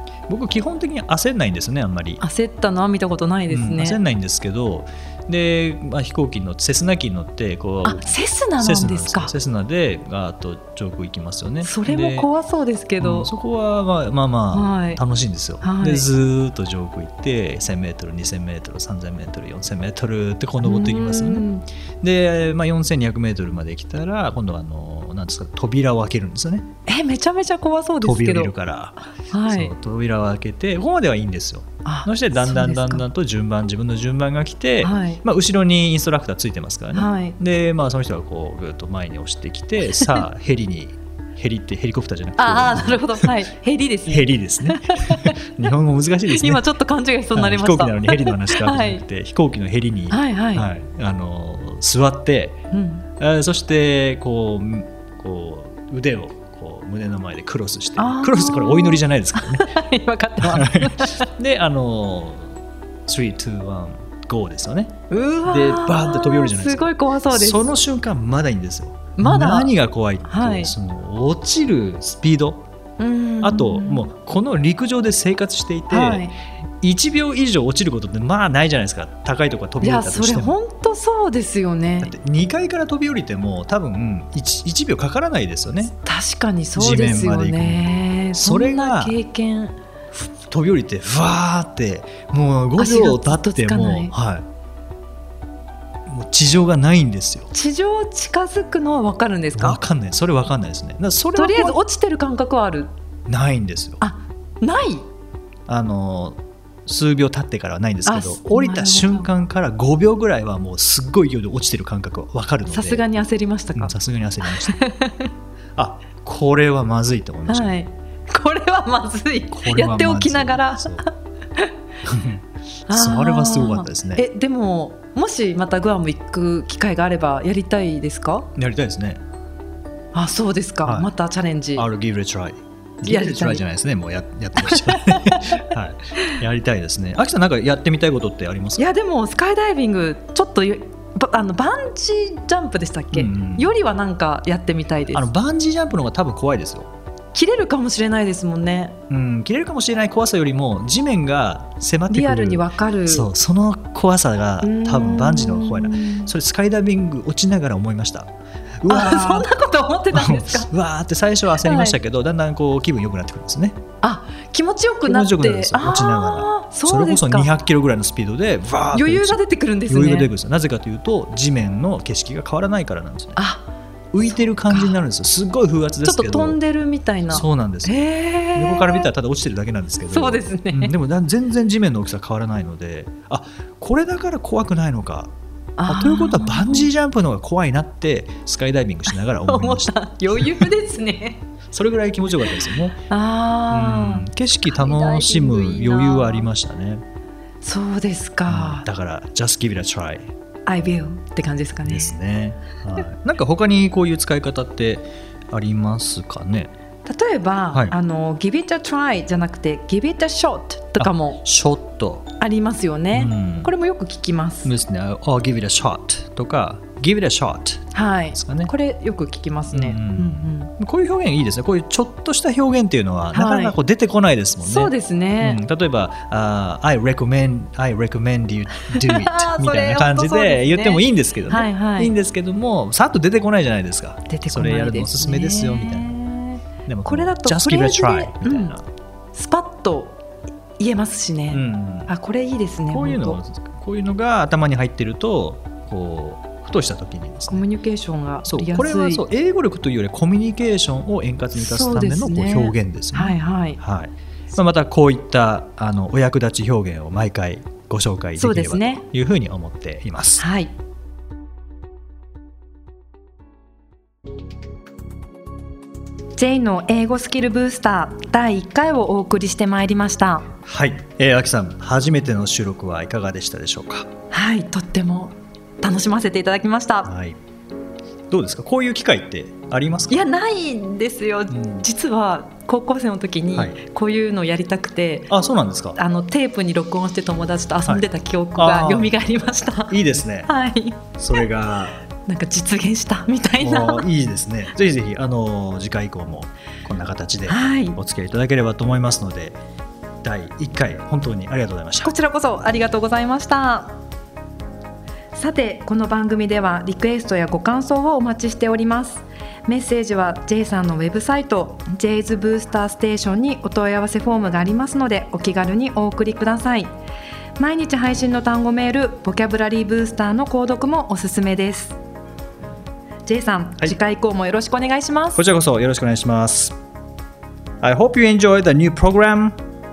僕基本的に焦んないんですよねあんまり焦ったのは見たことないですうんね、焦んないんですけどで、まあ、飛行機に乗ってセスナ機に乗ってこうあセスナなんですかセスナでガーッと上空行きますよねそれも怖そうですけいど、そこはまあまあまあ、はい楽しいんですよ、はいでずーっと上空行って 1000m2000m3000m4000m ってこう登っていきますようねんで、まあ、4200m まで来たら今度はあのなんですか扉を開けるんですよねえめちゃめちゃ怖そうです飛びけ降りどるから、はいそう扉を開けてここまではいいんですよあそしてだんだんだんだんんと順番自分の順番が来て、はいまあ、後ろにインストラクターついてますからね、はいで、まあ、その人がこうぐっと前に押してき てさあヘリにヘリってヘリコプターじゃなくてああなるほどはいヘリですねヘリです ね日本語難しいですね今ちょっと勘違いしそうになりま あの飛行機したなのにヘリの話からじゃなくて、飛行機のヘリに、はいはい、はいあの座ってうん、あーそしてこうむこう腕をこう胸の前でクロスしてあークロスってこれお祈りじゃないですからね 分かってますであの321 GO ですよねうわでバーンって飛び降りるじゃないですかすごい怖そうですの瞬間まだいいんですよまだ何が怖いって、はいその落ちるスピードうんあともうこの陸上で生活していて、はい1秒以上落ちることってまあないじゃないですか高いところ飛びい降やりたとそしれても。本当そうですよねだって2階から飛び降りても多分 1, 1秒かからないですよね確かにそうです地面よまねそれがんな経験飛び降りてふわーってもう足5が秒経ってもずっとつかないはい、もう地上がないんですよ地上近づくのは分かるんですわかかんないそれわかんないですねだからそれとはりあえず落ちてる感覚はあるないんですよないあの数秒経ってからはないんですけあどそう降りた瞬間から5秒ぐらいはもうすっごい勢いで落ちてる感覚はわかるのでさすがに焦りましたうかんさすがに焦りました あこれはまずいと思いました、はいこれはまずいこれはやまっずいておきながらそう あーそれはすごかったですねえでももしまたグアム行く機会があればやりたいですかやりたいですねあそうですか、はいまたチャレンジ I'll give it a try やり Give たい it a try じゃないですねもうややってま した、はい、やりたいですね秋さんなんかやってみたいことってありますいかやでもスカイダイビングちょっとよばあのバンジージャンプでしたっけ、うんうんよりはなんかやってみたいですあのバンジージャンプの方が多分怖いですよ切れるかもしれないですもんねうん切れるかもしれない怖さよりも地面が迫ってくるリアルにわかるそうその怖さが多分バンジーの方が怖いななそれスカイダイビング落ちながら思いましたうわあそんーなこと思ってた んですかうわーって最初は焦りましたけど、だんだんこう気分良くなってくるんですねあ気持ちよくなっ気て持ちよくなるんですよ落ちながらあーそそうれこでそすか200キロぐらいのスピードでわーって余裕が出てくるんですね余裕が出てくるんですよなぜかというと地面の景色が変わらないからなんですねあ浮いてる感じになるんですよすっごい風圧ちでょっすとけど飛んでるみたいなそうなんですよへー横から見たらただ落ちてるだけなんですけどそうですねんでもな全然地面の大きさ変わらないのであこれだから怖くないのかああーということはバンジージャンプの方が怖いなってスカイダイビングしながら思い思まっ したた余裕で すねそれぐらい気持ちよかったですよね、うんああ、景色楽しむ余裕はありましたねそうですうんか、だから Just give it a try I will って感じですかねですね、はい、なんか他にこういう使い方ってありますかね例えば、はいあの give it a try じゃなくて give it a shot とかもショット、ありますよね、うんこれもよく聞きます、ですねあ I'll give it a shot とか give it a shot はいですかねこれよく聞きますね、ううんんうんこういう表現いいですねこういうちょっとした表現っていうのははいなかなかこう出てこないですもんね、そうですね、うん例えば、あー I recommend I recommend you do it あーみそたいれな感じ本当そうですでね言ってもいいんですけどね、はいはいいんですけどもさっと出てこないじゃないですか出てこそれなやるいのでおすすすねめですよみたいなでもこれだと Just give it a フレ try ーズでみたいな、スパッと言えますしね、うんあこれいいですねこういうの本こういうのが頭に入ってるとこうふとした時にで当すコミねュニケーションがそ取りうやすいこれはそう英語力というよりコミュニケーションを円滑に生かすためのそうこですねう表現ですね。はいはいはいまあ、またこういったあのお役立ち表現を毎回ご紹介できそうれですばねというふうに思っています。はい「J の英語スキルブースター」第1回をお送りしてまいりましたはい、えー、秋さん初めての収録はいかがでしたでしょうか。はいとっても楽しませていただきましたはい、どうですかこういう機会ってありますかいやないんですよ、ん実は高校生の時にはいこういうのやりたくて、あそうなんですかあのテープに録音して友達と遊んでた記憶がは蘇いりましたいいですねはいそれがなんか実現した みたいもなういいですね。ぜひぜひあの次回以降もこんな形ではいお付き合いいただければと思いますので、第1回本当にありがとうございましたこ。ちらこそありがとうございました。さて、この番組ではリクエストやご感想をお待ちしております。メッセージは J さんのウェブサイト J's ブースターステーションにお問い合わせフォームがありますのでお気軽にお送りください。毎日配信の単語メールボキャブラリーブースターの購読もおすすめです。J さん、い次回以降もよろしくお願いしますこ。ちらこそよろしくお願いします。I hope you enjoy the new program